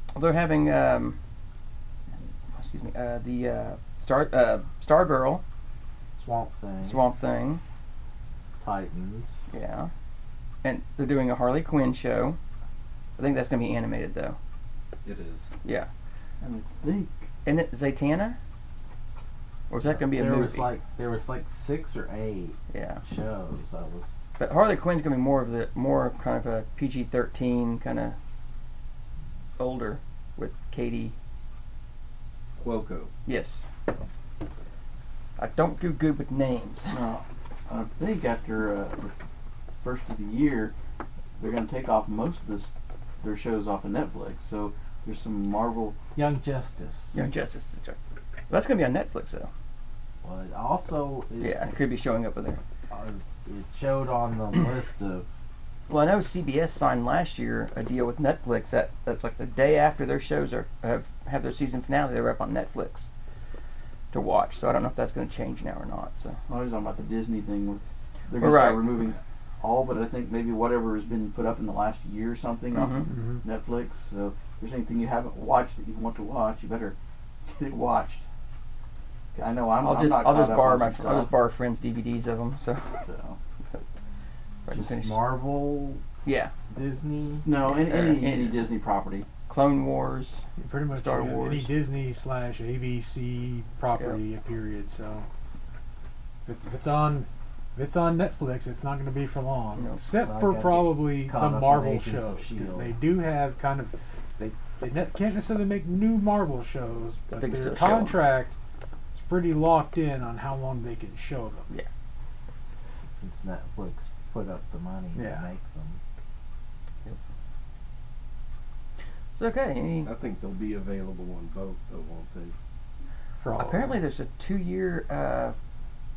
They're having, um, excuse me, uh, the uh, Star uh, Stargirl, Swamp Thing, Swamp Thing, Titans. yeah, and they're doing a Harley Quinn show. I think that's going to be animated though. It is. And I think Isn't it Zatanna? Or is that going to be a there movie? was like there was like six or eight yeah, shows. I was but Harley Quinn's going to be more of the more kind of a PG thirteen kind of older with Katie. Cuoco. Yes, I don't do good with names. Now, I think after uh, the first of the year, they're going to take off most of this their shows off of Netflix. So there's some Marvel. Young Justice. Young Justice. That's right. That's going to be on Netflix though. Well, it also it, Yeah, it could be showing up over there. uh, it showed on the list of Well, I know CBS signed last year a deal with Netflix that that's like the day after their shows are have, have their season finale, they're up on Netflix to watch. So I don't know if that's going to change now or not. So I was talking about the Disney thing with they're going to Right. start removing all, but I think maybe whatever has been put up in the last year or something off of Mm-hmm. Netflix. So if there's anything you haven't watched that you want to watch, you better get it watched. I know I'm. I'll I'm just not I'll caught just up borrow on my some fr- I'll just stuff, borrow friends DVDs of them. So so. I can Just finish. Marvel, Yeah, Disney. No, any, Uh, any, yeah. any Disney property. Clone Wars. You pretty much Star do any Wars. Disney slash ABC property. Period. So if it's, if it's on, if it's on Netflix, it's not going to be for long, No, except so I for gotta probably get the caught up on Marvel Agents of shows 'cause S.H.I.E.L.D.. they do have kind of they they ne- can't necessarily make new Marvel shows, but They can their still show 'em. contract is pretty locked in on how long they can show them. Since Netflix put up the money Yeah. to make them. It's okay. Any, I think they'll be available on both, though, won't they? Probably. apparently, there's a two-year uh,